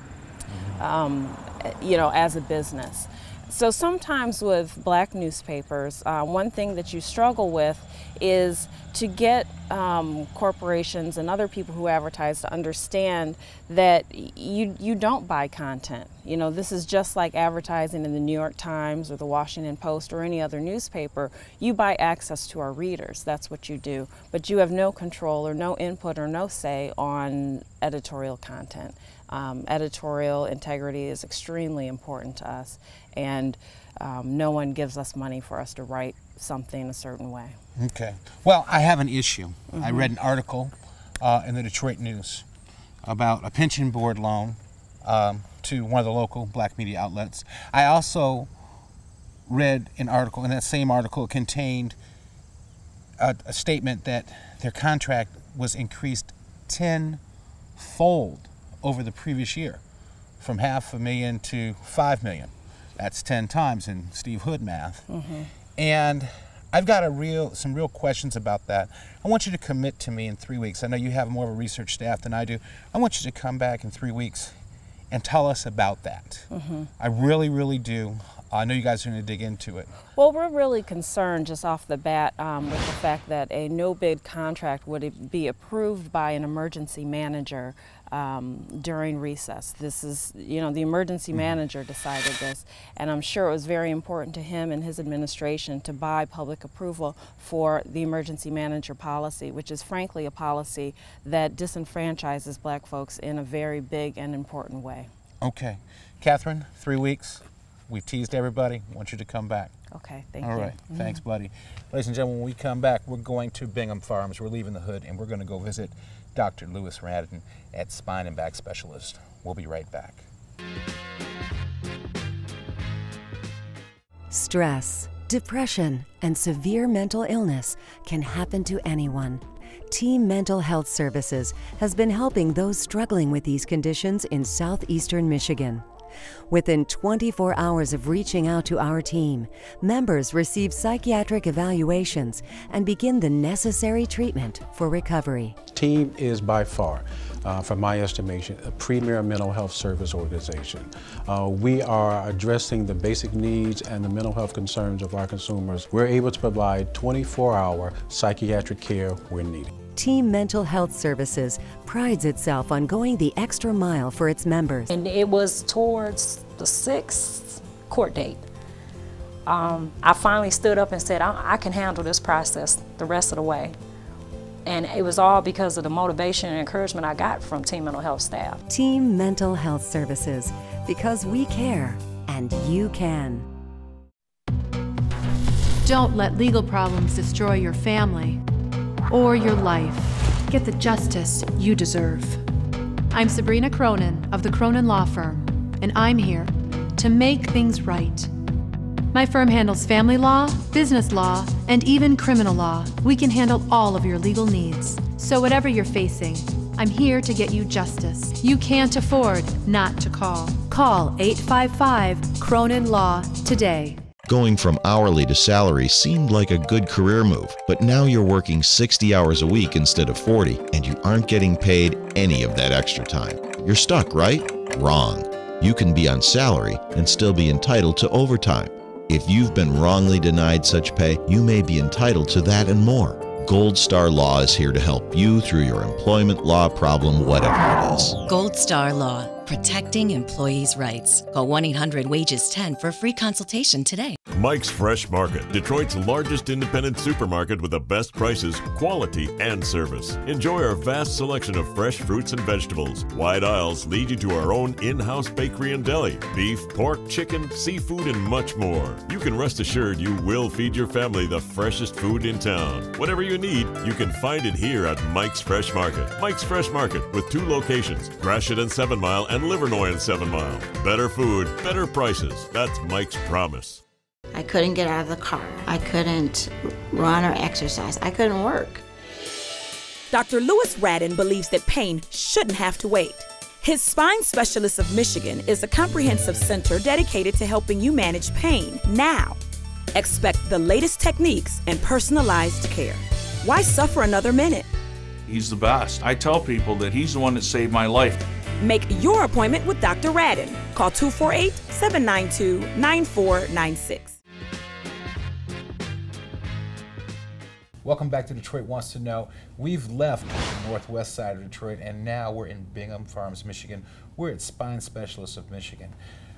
um, you know, as a business. So sometimes with black newspapers, uh, one thing that you struggle with is to get um, corporations and other people who advertise to understand that you you don't buy content. You know, this is just like advertising in the New York Times or the Washington Post or any other newspaper. You buy access to our readers. That's what you do. But you have no control or no input or no say on editorial content. Um, editorial integrity is extremely important to us, and um, no one gives us money for us to write something a certain way. Okay. Well, I have an issue. I Mhm. read an article uh, in the Detroit News about a pension board loan um, to one of the local black media outlets. I also read an article, and that same article contained a, a statement that their contract was increased tenfold over the previous year, from half a million to five million. That's ten times in Steve Hood math. Mhm. And I've got a real some real questions about that. I want you to commit to me in three weeks. I know you have more of a research staff than I do. I want you to come back in three weeks and tell us about that. Mhm. I really, really do. I know you guys are going to dig into it. Well, we're really concerned just off the bat um, with the fact that a no bid contract would be approved by an emergency manager um, during recess. This is, you know, the emergency Mm-hmm. manager decided this, and I'm sure it was very important to him and his administration to buy public approval for the emergency manager policy, which is frankly a policy that disenfranchises black folks in a very big and important way. Okay. Katherine, three weeks. We've teased everybody. want you to come back. Okay, thank All you. right. Mhm. Thanks, buddy. Ladies and gentlemen, when we come back, we're going to Bingham Farms. We're leaving the hood and we're going to go visit Dr. Louis Radden at Spine and Back Specialist. We'll be right back. Stress, depression, and severe mental illness can happen to anyone. Team Mental Health Services has been helping those struggling with these conditions in southeastern Michigan. Within 24 hours of reaching out to our team, members receive psychiatric evaluations and begin the necessary treatment for recovery. Team is by far, uh, from my estimation, a premier mental health service organization. Uh, we are addressing the basic needs and the mental health concerns of our consumers. We're able to provide 24-hour psychiatric care where needed. Team Mental Health Services prides itself on going the extra mile for its members. And it was towards the sixth court date. Um, I finally stood up and said, I, I can handle this process the rest of the way. And it was all because of the motivation and encouragement I got from Team Mental Health staff. Team Mental Health Services, because we care and you can. Don't let legal problems destroy your family or your life. Get the justice you deserve. I'm Sabrina Cronin of the Cronin Law Firm, and I'm here to make things right. My firm handles family law, business law, and even criminal law. We can handle all of your legal needs. So, whatever you're facing, I'm here to get you justice. You can't afford not to call. Call 855 Cronin Law today. Going from hourly to salary seemed like a good career move, but now you're working 60 hours a week instead of 40, and you aren't getting paid any of that extra time. You're stuck, right? Wrong. You can be on salary and still be entitled to overtime. If you've been wrongly denied such pay, you may be entitled to that and more. Gold Star Law is here to help you through your employment law problem, whatever it is. Gold Star Law, protecting employees' rights. Call 1 800 Wages 10 for a free consultation today. Mike's Fresh Market, Detroit's largest independent supermarket with the best prices, quality, and service. Enjoy our vast selection of fresh fruits and vegetables. Wide aisles lead you to our own in house bakery and deli beef, pork, chicken, seafood, and much more. You can rest assured you will feed your family the freshest food in town. Whatever you need, you can find it here at Mike's Fresh Market. Mike's Fresh Market with two locations Gratiot and 7 Mile and Livernois and 7 Mile. Better food, better prices. That's Mike's promise. I couldn't get out of the car. I couldn't run or exercise. I couldn't work. Dr. Louis Radden believes that pain shouldn't have to wait. His Spine Specialist of Michigan is a comprehensive center dedicated to helping you manage pain now. Expect the latest techniques and personalized care. Why suffer another minute? He's the best. I tell people that he's the one that saved my life. Make your appointment with Dr. Radden. Call 248 792 9496. Welcome back to Detroit Wants to Know. We've left the northwest side of Detroit and now we're in Bingham Farms, Michigan. We're at Spine Specialists of Michigan.